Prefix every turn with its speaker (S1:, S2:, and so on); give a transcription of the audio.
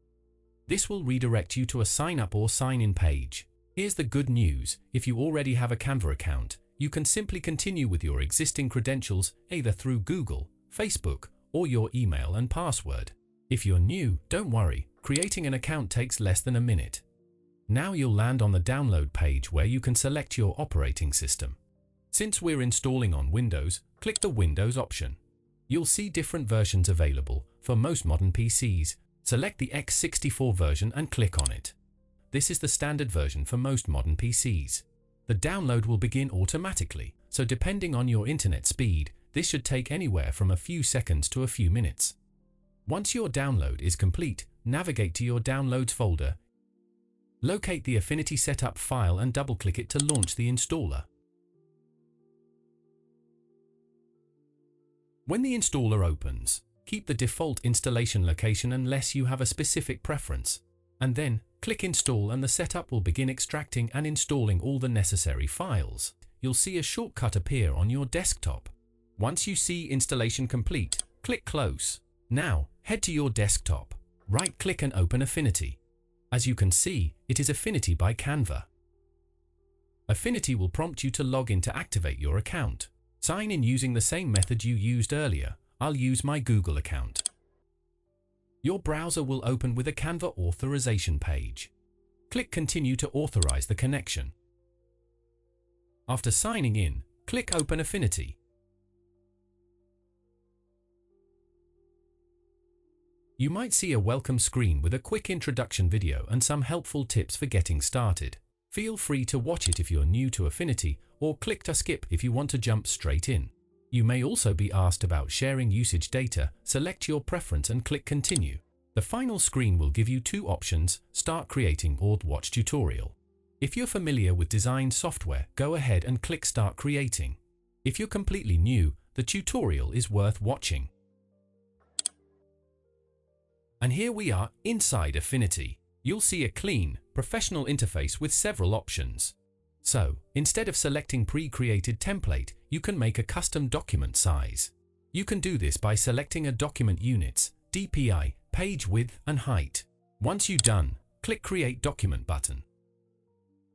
S1: This will redirect you to a sign up or sign in page. Here's the good news, if you already have a Canva account, you can simply continue with your existing credentials either through Google, Facebook, or your email and password. If you're new, don't worry, creating an account takes less than a minute. Now you'll land on the download page where you can select your operating system. Since we're installing on Windows, click the Windows option. You'll see different versions available for most modern PCs. Select the x64 version and click on it. This is the standard version for most modern PCs. The download will begin automatically, so depending on your internet speed, this should take anywhere from a few seconds to a few minutes. Once your download is complete, navigate to your Downloads folder. Locate the Affinity Setup file and double-click it to launch the installer. When the installer opens, keep the default installation location unless you have a specific preference, and then click Install and the setup will begin extracting and installing all the necessary files. You'll see a shortcut appear on your desktop. Once you see installation complete, click Close. Now, head to your desktop. Right-click and open Affinity. As you can see, it is Affinity by Canva. Affinity will prompt you to log in to activate your account. Sign in using the same method you used earlier. I'll use my Google account. Your browser will open with a Canva authorization page. Click Continue to authorize the connection. After signing in, click Open Affinity. You might see a welcome screen with a quick introduction video and some helpful tips for getting started. Feel free to watch it if you're new to Affinity or click to skip if you want to jump straight in. You may also be asked about sharing usage data, select your preference and click Continue. The final screen will give you two options, Start Creating or Watch Tutorial. If you're familiar with design software, go ahead and click Start Creating. If you're completely new, the tutorial is worth watching. And here we are inside Affinity you'll see a clean, professional interface with several options. So, instead of selecting pre-created template, you can make a custom document size. You can do this by selecting a document units, DPI, page width and height. Once you're done, click Create Document button.